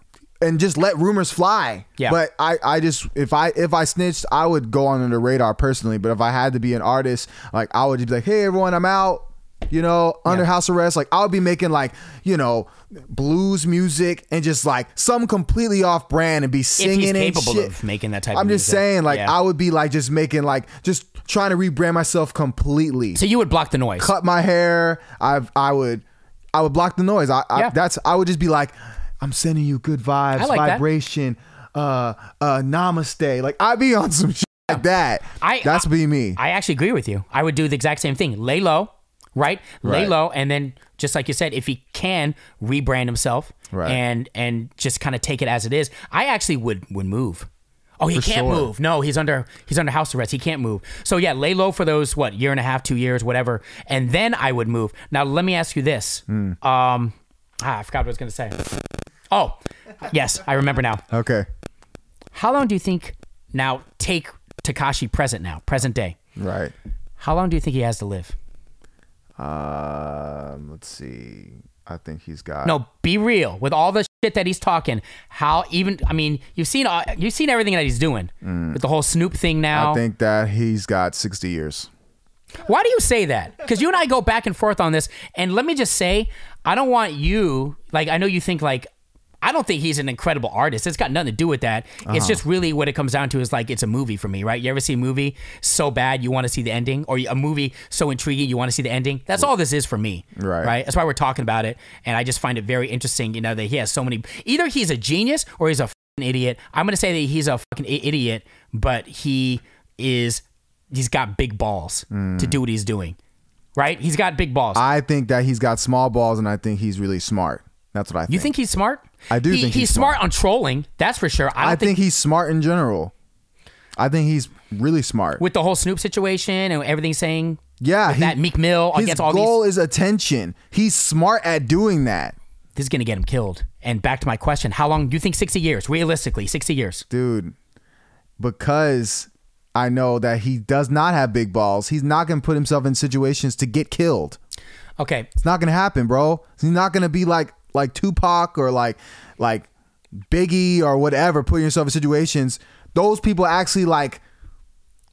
and just let rumors fly. Yeah. But I I just if I if I snitched, I would go under the radar personally. But if I had to be an artist, like I would just be like, hey everyone, I'm out. You know, under house arrest, like I'll be making like you know blues music and just like some completely off brand and be singing and capable shit. of making that type I'm of just music. saying, like Yeah. I would be like just making like just trying to rebrand myself completely. So you would block the noise. Cut my hair. I I would I would block the noise. I, I Yeah. that's I would just be like, I'm sending you good vibes, I like that. vibration, uh, uh, namaste. Like I'd be on some shit like that. I- that's be me. I actually agree with you. I would do the exact same thing. Lay low, right? Lay Right. low, and then just like you said, if he can rebrand himself Right. and and just kind of take it as it is, I actually would would move. Oh, he can't sure. move. No, he's under he's under house arrest. He can't move. So yeah, lay low for those what year and a half, two years, whatever, and then I would move. Now let me ask you this. Hmm. Um, ah, I forgot what I was gonna say. Oh, yes, I remember now. okay, How long do you think now take Takashi present now, present day? right. How long do you think he has to live? Um, let's see. I think he's got No, be real with all the shit that he's talking. How even? I mean, you've seen all- you've seen everything that he's doing with the whole Snoop thing now. Mm. I think that he's got 60 years. Why do you say that? Because you and I go back and forth on this. And let me just say, I don't want you like. I know you think like. I don't think he's an incredible artist. It's got nothing to do with that. Uh-huh. It's just really what it comes down to is like it's a movie for me, right? You ever see a movie so bad you want to see the ending, or a movie so intriguing you want to see the ending? That's all this is for me, Right. Right. Eh, That's why we're talking about it, and I just find it very interesting. You know that he has so many. Either he's a genius or he's a fucking idiot. I'm gonna say that he's a fucking i- idiot, but he is. He's got big balls to do what he's doing, right? He's got big balls. I think that he's got small balls, and I think he's really smart. That's what I think. you think he's smart? I do He- think he's he's smart. smart on trolling. That's for sure. I don't I think, think he's smart in general. I think he's really smart. with the whole Snoop situation and everything saying yeah, he- that Meek Mill His against all goal these, is attention. He's smart at doing that, this is gonna get him killed. And back to my question: How long do you think? Sixty years, realistically, sixty years. dude. Because I know that he does not have big balls. He's not gonna put himself in situations to get killed. Okay, It's not gonna happen, bro. He's not gonna be like like Tupac or like like Biggie or whatever. Putting yourself in situations. Those people actually like